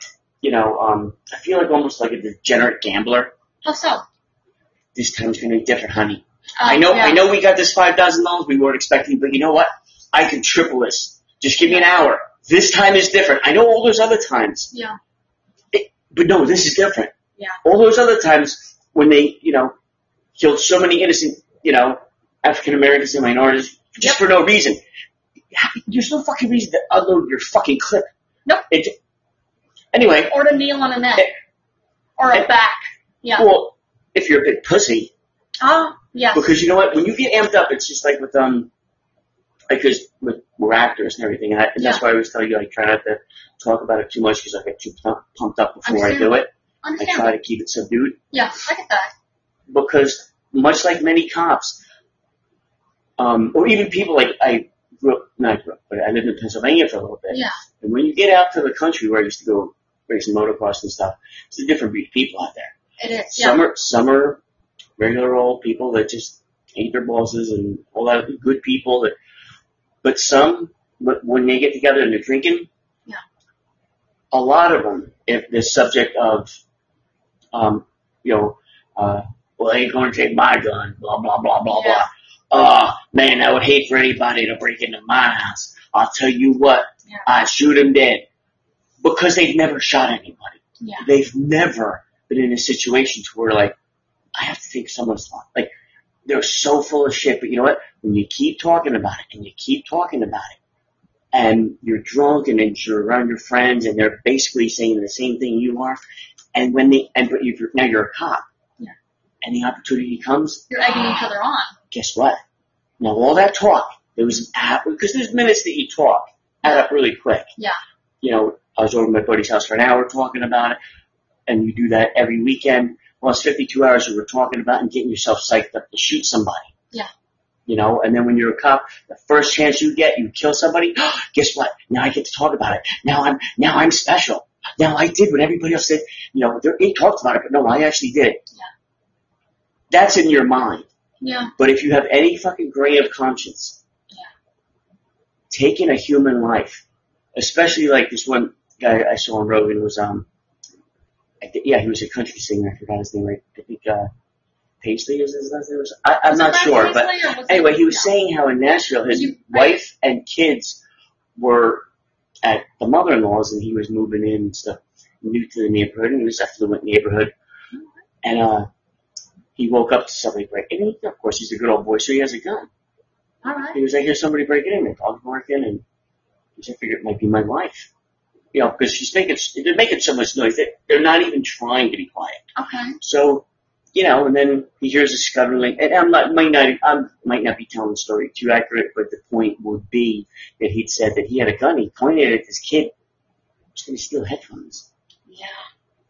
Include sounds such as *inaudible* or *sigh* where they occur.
You know, um, I feel like almost like a degenerate gambler. How so? This time's gonna be different, honey. Uh, I know, yeah. I know, we got this five thousand dollars we weren't expecting, but you know what? I can triple this. Just give me an hour. This time is different. I know all those other times, Yeah. but no, this is different. Yeah. All those other times when they, you know, killed so many innocent, you know, African Americans and minorities Yep. just for no reason. There's no fucking reason to unload your fucking clip. Nope. It, anyway, Or to kneel on a neck. Or Eh. a back. Yeah. well, if you're a big pussy, Oh, yeah. Because you know what? When you get amped up, it's just like with um, because with we're actors and everything, and, I, and that's why I always tell you like try not to talk about it too much because I get too pump, pumped up before I do it. I Understand. try to keep it subdued Yeah, I get that. because much like many cops, um, or even people like I grew up, not grew up, but I lived in Pennsylvania for a little bit. Yeah. And when you get out to the country where I used to go racing motocross and stuff, it's a different breed of people out there. It is. Yeah. Some are, some are regular old people that just hate their bosses and all that good people that, but some, but when they get together and they're drinking, Yeah. a lot of them, if the subject of, um, you know, uh, well, they ain't gonna take my gun, blah, blah, blah, blah, Yeah. blah. Uh, man, I would hate for anybody to break into my house. I'll tell you what, Yeah. I'd shoot 'em dead. Because they've never shot anybody Yeah. they've never been in a situation to where like I have to take someone's life. Like they're so full of shit, but you know what? When you keep talking about it and you keep talking about it, and you're drunk and then you're around your friends and they're basically saying the same thing you are, and when they and but if you're, now you're a cop, Yeah. and the opportunity comes, You're egging each other on. guess what? Now all that talk, there was an hour, because there's minutes that you talk add up really quick. Yeah. You know, I was over at my buddy's house for an hour talking about it, and you do that every weekend. Well, it's 52 hours you were talking about and getting yourself psyched up to shoot somebody. Yeah. You know, and then when you're a cop, the first chance you get, you kill somebody. *gasps* Guess what? Now I get to talk about it. Now I'm now I'm special. Now I did what everybody else did. You know, they're- they talked about it, but no, I actually did it. Yeah. That's in your mind. Yeah. But if you have any fucking grain of conscience, taking a human life, especially like this one guy I saw on Rogan was um, I thi- yeah, he was a country singer. I forgot his name. Right? I think uh, Paisley is his last name. or something. I, I'm Was not it Leslie sure, but or was it- anyway, he was yeah. saying how in Nashville his You- wife and kids were at the mother-in-law's, and he was moving in and stuff, new to the neighborhood, and this affluent neighborhood, and uh, he woke up to somebody breaking. And he, of course, he's a good old boy, so he has a gun. All right. He was like, "Here's somebody breaking in." I called Morgan, and he said, "I figured it might be my wife." You know, because she's making they're making so much noise that they're not even trying to be quiet. Okay. So, you know, and then he hears a scuttling, and I'm not might not I might not be telling the story too accurate, but the point would be that he'd said that he had a gun. He pointed it at this kid. He's gonna steal headphones, Yeah.